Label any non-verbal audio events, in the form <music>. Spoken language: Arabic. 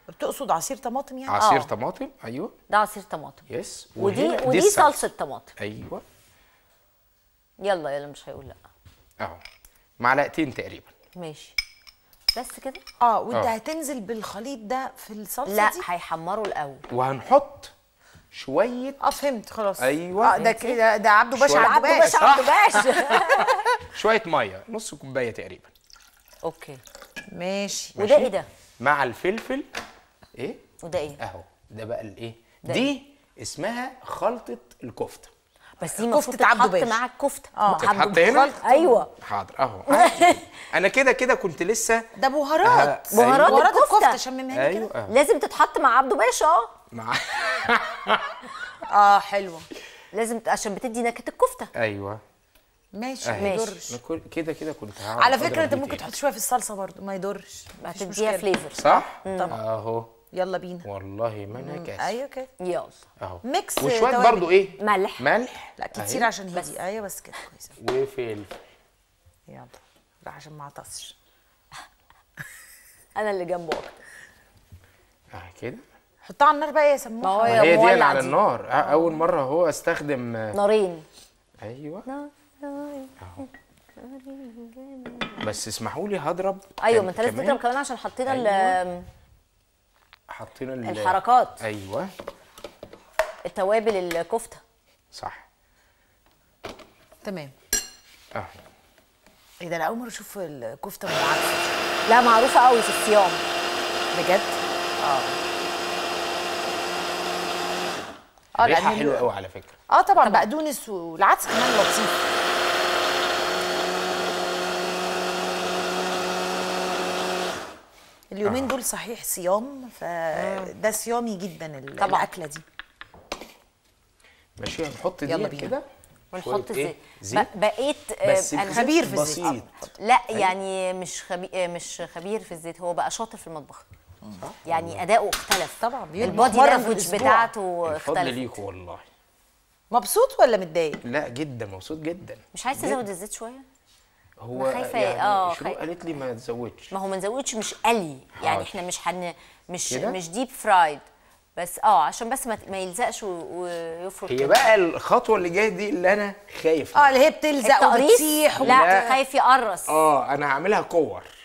بتقصد عصير طماطم يعني؟ عصير آه. طماطم. أيوه. ده عصير طماطم. يس ودي ودي. صلصة طماطم. أيوه. يلا يلا مش هيقول لأ. اهو. معلقتين تقريبا. ماشي. بس كده؟ آه وأنت آه. هتنزل بالخليط ده في الصلصة لا دي؟ هيحمروا الأول. وهنحط شوية آه فهمت خلاص. أيوة. آه ده كده ده عبده باشا. عبده باشا عبده باشا. <laughs> شوية مية نص كوباية تقريبا. أوكي. ماشي. وده. إيه ده؟ مع الفلفل. إيه؟ وده إيه؟ أهو ده بقى الإيه؟ دي اسمها خلطة الكفتة. بس دي المفروض تتحط باشا. مع الكفته. مع تتحط هنا؟ أيوه. حاضر. أهو. <laughs> أنا كده كده كنت لسه ده بهارات. آه، بهارات بهارات الكفتة. الكفتة. شممها لي كده أيوه. أهو. لازم تتحط مع عبده باشا. آه. مع <laughs> آه حلوة. لازم عشان بتدي نكهة الكفتة. أيوه. ماشي ما. يضرش. كده كده كنت هقعد على فكرة أنت ممكن. تحط شوية في الصلصة برضو ما يضرش. هتديها. فليفر صح؟ طبعا. أهو. يلا بينا. والله ما أنا كاسف أيوه كده يلا. أهو. ميكس وشوية. برضو إيه؟ ملح. ملح. لا كتير أهي. عشان هدي أيوه بس كده. كويس وفلفل يلا. لا عشان ما أعطسش. أنا اللي جنبه أكتر. آه كده؟ حطها على النار بقى يا ما سموحه هو ما يا هي دي على دي. النار. آه، أول مرة هو أستخدم آه، نارين. أيوه. نار- نارين. بس اسمحوا لي هضرب أيوه ما أنت لازم كمان. تضرب كمان عشان حطينا ال- أيوة. حطينا ال- الحركات. أيوه. التوابل الكفتة. صح. تمام. آه إيه ده أنا اول مرة أشوف الكفتة بالعدس لا معروفة قوي في الصيام. بجد؟ آه. آه ريحة حلوة قوي على فكرة. آه طبعا بقدونس والعدس كمان لطيف. اليومين دول صحيح صيام فده صيامي جدا طبعا. الأكلة دي. ماشي هنحط دي. كده. ونحط شوية إيه؟ زيت زيت. بقيت آه، بس أنا خبير في الزيت. بسيط. لا يعني مش خبير مش خبير في الزيت. هو بقى شاطر في المطبخ. يعني أداؤه اختلف. طبعا، البادي لانجوج. بتاعته الفضل اختلف. ليكوا والله. مبسوط ولا متضايق؟ لا جدا مبسوط جدا. مش عايز تزود الزيت شوية؟ هو أنا خايفة- يعني آه، شروق خايفة. قالت لي ما تزودش. ما هو ما نزودش مش قلي. يعني حاضر. إحنا مش حن مش كده؟ مش ديب فرايد بس آه عشان بس ما, ما يلزقش ويفرط هي كده. بقى الخطوة اللي جاية دي اللي أنا خايف آه. اللي هي بتلزق وبتسيح لا لا. خايف يقرص آه أنا هعملها كور